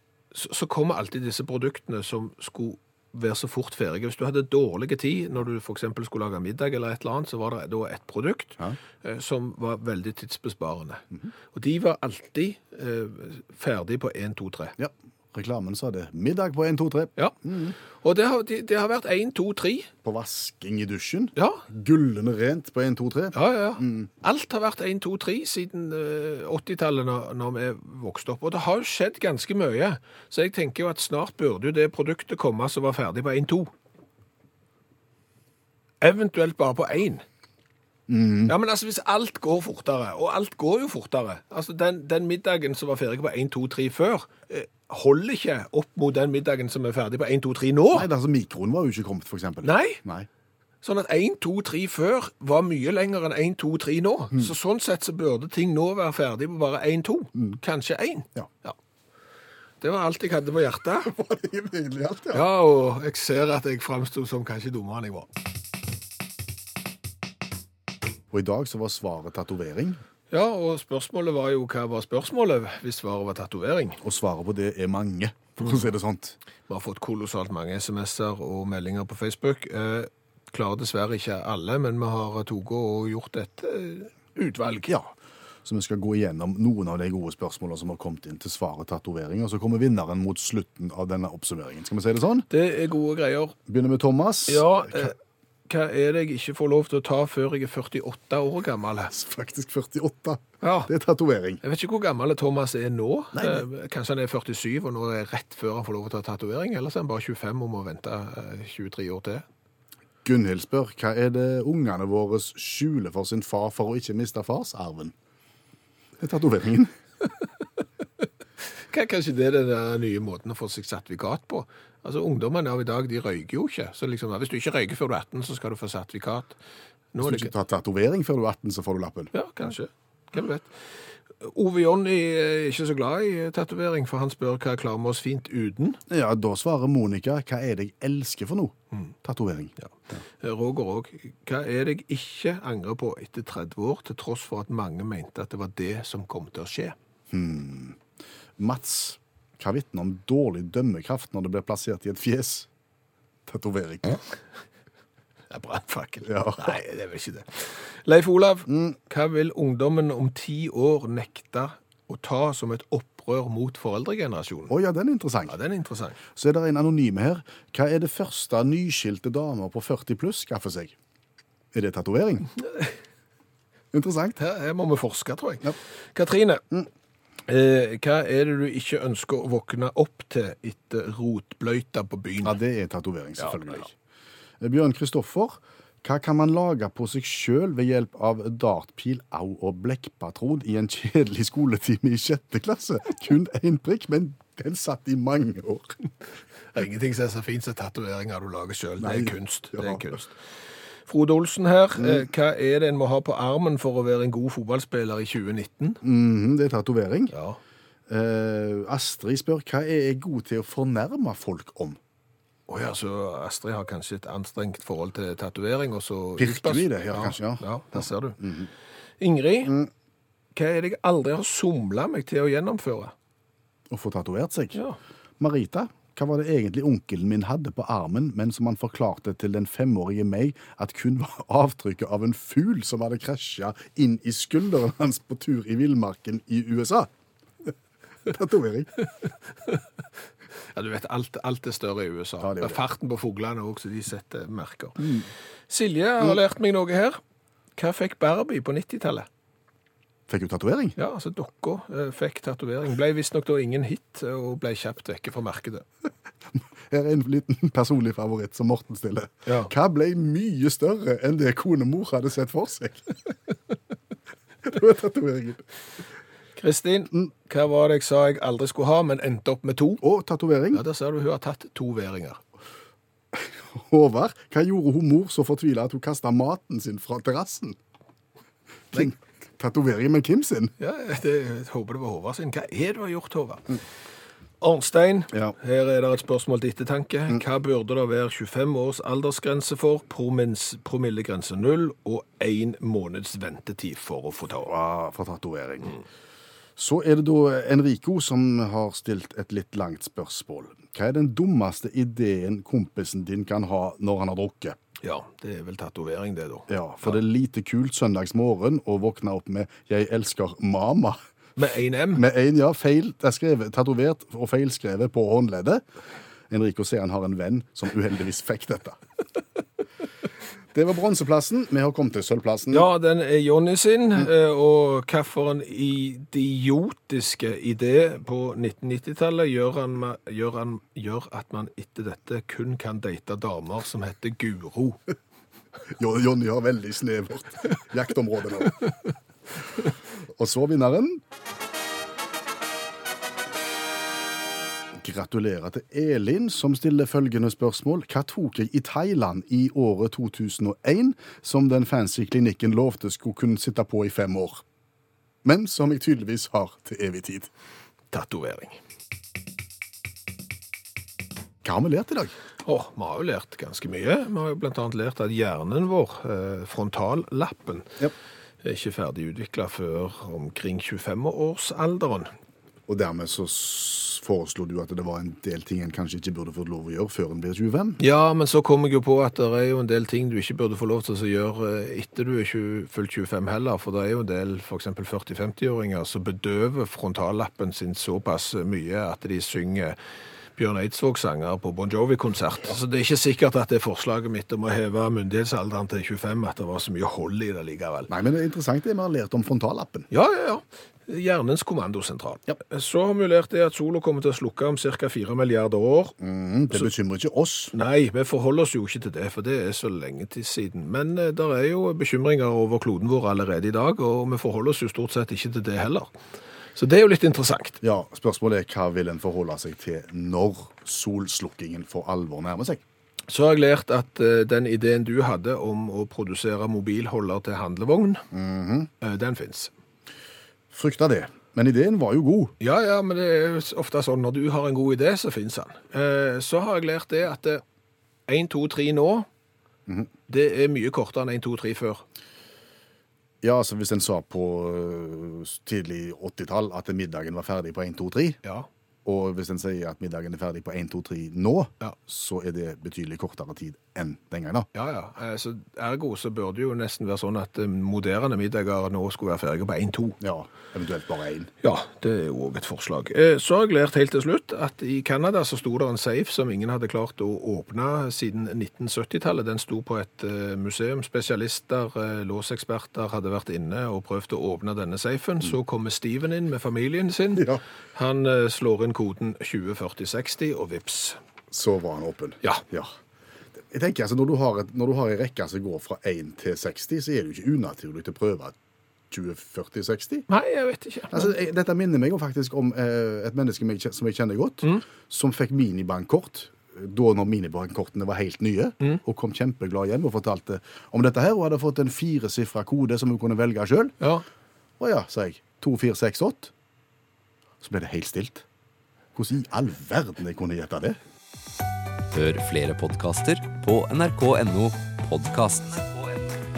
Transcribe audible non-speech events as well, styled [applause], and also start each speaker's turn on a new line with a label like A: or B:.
A: så, så kommer alltid disse produktene som skulle være så fort ferdig. Hvis du hadde dårlig tid når du f.eks. skulle lage middag, eller et eller annet, så var det da et produkt
B: Ja.
A: eh, som var veldig tidsbesparende. Og de var alltid eh, ferdig på 1, 2, 3.
B: Ja. Reklamen sa det. Middag på 1, 2, 3.
A: Ja. Og det har, de, det har vært 1, 2, 3.
B: På vasking i dusjen.
A: Ja,
B: Gullende rent på 1, 2, 3.
A: ja, ja. Alt har vært 1, 2, 3 siden eh, 80-tallet når, når vi vokste opp. Og det har jo skjedd ganske mye. Så jeg tenker jo at snart burde jo det produktet komme som var ferdig på 1, 2. Eventuelt bare på 1. Ja, men altså hvis alt går fortere, og alt går jo fortere Altså den, den middagen som var ferdig på 1, 2, 3 før, eh, holder ikke opp mot den middagen som er ferdig på 1, 2, 3 nå.
B: Nei, altså mikroen var jo ikke kommet, eksempel.
A: Nei.
B: Nei.
A: Sånn at 1, 2, 3 før var mye lenger enn 1, 2, 3 nå. Så sånn sett så burde ting nå være ferdig på bare 1, 2. Kanskje 1.
B: Ja.
A: Det var alt jeg hadde på hjertet. [laughs]
B: Var det egentlig alt, ja?
A: Ja, og jeg ser at jeg framsto som kanskje dummere enn jeg var.
B: Og i dag så var svaret tatovering,
A: Ja, og spørsmålet var jo hva var spørsmålet hvis svaret var tatovering?
B: og svaret på det er mange, for å si det sånt.
A: Vi har fått kolossalt mange SMS-er og meldinger på Facebook. Eh, klarer dessverre ikke alle, men vi har tatt og gjort et eh, utvalg.
B: Ja. Så vi skal gå igjennom noen av de gode spørsmålene som har kommet inn til svaret tatovering, og så kommer vinneren mot slutten av denne oppsummeringen. Skal vi si det sånn?
A: Det er gode greier.
B: Begynner med Thomas.
A: Ja, eh, hva er det jeg ikke får lov til å ta før jeg er 48 år gammel? [laughs]
B: Faktisk 48.
A: Ja.
B: Det er tatovering.
A: Jeg vet ikke hvor gammel Thomas er nå.
B: Nei,
A: Eh, Kanskje han er 47, og nå er det rett før han får lov til å ta tatovering. Eller så er han bare 25 og må vente eh, 23 år til.
B: Gunhild spør hva er det ungene våre skjuler for sin far for å ikke miste farsarven? Det er tatoveringen. [laughs]
A: Er kanskje det er den nye måten å få seg sertifikat på? Altså, Ungdommene av i dag de røyker jo ikke. Så liksom, Hvis du ikke røyker før du er 18, så skal du få sertifikat. Nå
B: Hvis du ikke tar tatovering før du er 18, så får du lappen.
A: Ja, kanskje. Hvem vet. Ove Jonny er ikke så glad i tatovering, for han spør hva klarer vi oss fint uten.
B: Ja, da svarer Monica hva er det jeg elsker for noe? Tatovering.
A: Ja. Roger òg. Hva er det jeg ikke angrer på etter 30 år, til tross for at mange mente at det var det som kom til å skje? Hmm.
B: Mats, hva vitner om dårlig dømmekraft når det blir plassert i et fjes? Tatovering.
A: Det er brannfakkel.
B: Ja.
A: Nei, det er vel ikke det. Leif Olav, hva vil ungdommen om ti år nekte å ta som et opprør mot foreldregenerasjonen?
B: Å ja, den er interessant.
A: Ja, den er interessant.
B: Så er det en anonyme her. Hva er det første nyskilte damer på 40 pluss skaffer seg? Er det tatovering? [laughs] Interessant.
A: Her, her må vi forske, tror jeg.
B: Ja.
A: Katrine, eh, hva er det du ikke ønsker å våkne opp til etter rotbløyta på byen?
B: Ja, det er tatovering, selvfølgelig.
A: Ja,
B: ja. Bjørn Kristoffer, hva kan man lage på seg sjøl ved hjelp av dartpil, au og blekkpatron i en kjedelig skoletime i sjette klasse? Kun én prikk, men den satt i mange år.
A: Det er ingenting som er så fint som tatoveringer du lager sjøl. Det er kunst. Det er kunst. Frode Olsen her, eh, hva er det en må ha på armen for å være en god fotballspiller i 2019?
B: Mhm, det er tatovering.
A: Ja.
B: Uh, Astrid spør hva er jeg god til å fornærme folk om?
A: Oh, ja, så Astrid har kanskje et anstrengt forhold til tatovering,
B: Pirker vi det? Ja, kanskje, ja.
A: Ja, der ser du. Ingrid, hva er det jeg aldri har somla meg til å gjennomføre?
B: Å få tatovert seg?
A: Ja.
B: Marita, hva var det egentlig onkelen min hadde på armen, men som han forklarte til den femårige meg at kun var avtrykket av en fugl som hadde krasja inn i skulderen hans på tur i villmarken i USA? [laughs] Tatovering.
A: Ja, du vet, alt, alt er større i USA.
B: Ja, det det.
A: Farten på fuglene òg, så de setter merker. Silje har lært meg noe her. Hva fikk Barbie på 90-tallet?
B: Fikk hun tatovering?
A: Ja, altså dokka eh, fikk tatovering. Ble visstnok da ingen hit, eh, og ble kjapt vekke fra markedet. [laughs]
B: Her er en liten personlig favoritt som Morten stiller.
A: Ja.
B: Hva ble mye større enn det konemor hadde sett for seg? [laughs] det var tatoveringen.
A: Kristin, hva var det jeg sa jeg aldri skulle ha, men endte opp med to?
B: Og tatovering.
A: Ja, Der ser du hun har tatt to væringer. [laughs]
B: Håvard, hva gjorde hun mor så fortvila at hun kasta maten sin fra terrassen? Kim- Tatovering med Kim sin?
A: Ja, det, jeg håper det var Håvard sin. Hva er det du har gjort, Håvard? Arnstein,
B: Ja.
A: her er det et spørsmål til ettertanke. Hva burde det være 25 års aldersgrense for, promillegrense null og én måneds ventetid for å få ta?
B: Ja, for tatovering. Så er det da Enrico som har stilt et litt langt spørsmål. Hva er den dummeste ideen kompisen din kan ha når han har drukket?
A: Ja, det er vel tatovering, det, da.
B: Ja, for det er lite kult søndagsmorgen å våkne opp med 'Jeg elsker mama'.
A: Med én M.
B: Med en, ja, feil, det skrevet, tatovert og feilskrevet på håndleddet. Enrico sier han har en venn som uheldigvis fikk dette. Det var bronseplassen. Vi har kommet til sølvplassen.
A: Ja, den er Jonny sin, eh, og hvilken idiotiske idé på 1990-tallet gjør, gjør, gjør at man etter dette kun kan date damer som heter Guro? [laughs]
B: Jonny har veldig snevert jaktområde nå. [laughs] Og så vinneren. Gratulerer til Elin, som stiller følgende spørsmål. Hva tok jeg i Thailand i året 2001 som den fancy klinikken lovte skulle kunne sitte på i fem år? Men som jeg tydeligvis har til evig tid.
A: Tatovering.
B: Hva har vi lært i dag?
A: Oh, vi har jo lært ganske mye. Vi har jo annet lært at hjernen vår, eh, frontallappen,
B: yep.
A: er ikke ferdig utvikla før omkring 25-årsalderen.
B: Og dermed så foreslo du at det var en del ting en kanskje ikke burde fått lov å gjøre før en blir 25?
A: Ja, men så kom jeg jo på at det er jo en del ting du ikke burde få lov til å gjøre eh, etter du er 20, fullt 25 heller, for det er jo en del f.eks. 40-50-åringer som bedøver frontallappen sin såpass mye at de synger Bjørn Eidsvåg-sanger på Bon Jovi-konsert. Så det er ikke sikkert at det forslaget mitt om å heve myndighetsalderen til 25, at det var så mye hold i det likevel.
B: Nei, men det er interessant det vi har lært om frontallappen.
A: Ja, ja, ja. Hjernens kommandosentral. Så har vi lært det at sola kommer til å slukke om ca. 4 milliarder år.
B: Mm, det bekymrer ikke oss.
A: Nei, vi forholder oss jo ikke til det, for det er så lenge til siden. Men eh, det er jo bekymringer over kloden vår allerede i dag, og vi forholder oss jo stort sett ikke til det heller. Så det er jo litt interessant.
B: Ja, Spørsmålet er hva vil en forholde seg til når solslukkingen for alvor nærmer seg?
A: Så har jeg lært at eh, den ideen du hadde om å produsere mobilholder til handlevogn, eh, den fins.
B: Frykta det. Men ideen var jo god.
A: Ja, ja, men det er ofte sånn når du har en god idé, så fins den. Eh, Så har jeg lært det at eh, 1, 2, 3 nå, det er mye kortere enn 1, 2, 3 før.
B: Ja, altså Hvis en sa på øh, tidlig 80-tall at middagen var ferdig på 1, 2, 3,
A: Ja.
B: Og hvis en sier at middagen er ferdig på 1, 2, 3 nå,
A: Ja.
B: så er det betydelig kortere tid enn den gangen. da.
A: Ja, ja. Eh, Så ergo så burde det jo nesten være sånn at eh, moderne middager nå skulle være ferdige på 1-2.
B: Ja, Eventuelt bare 1.
A: Ja, det er jo òg et forslag. Eh, Så har jeg lært helt til slutt at i Canada så sto det en safe som ingen hadde klart å åpne siden 1970-tallet. Den sto på et museum. Spesialister, låseksperter hadde vært inne og prøvd å åpne denne safen. Så kommer Steven inn med familien sin.
B: Ja.
A: Han slår inn koden 204060, og vips.
B: Så var han åpen.
A: Ja.
B: Jeg tenker altså, Når du har, et, når du har en rekke som går fra 1 til 60, så er det jo ikke unaturlig å prøve 20-40-60.
A: Nei, jeg vet ikke.
B: Altså, jeg, dette minner meg faktisk om eh, et menneske meg, som jeg kjenner godt, som fikk minibankkort da når minibankkortene var helt nye, og kom kjempeglad hjem og fortalte om dette her, og hadde fått en firesifra kode som hun kunne velge sjøl.
A: Ja.
B: Å ja, sa jeg. 2468. Så ble det helt stilt. Hvordan i all verden jeg kunne gjette det?
C: Hør flere podkaster på nrk.no podkast.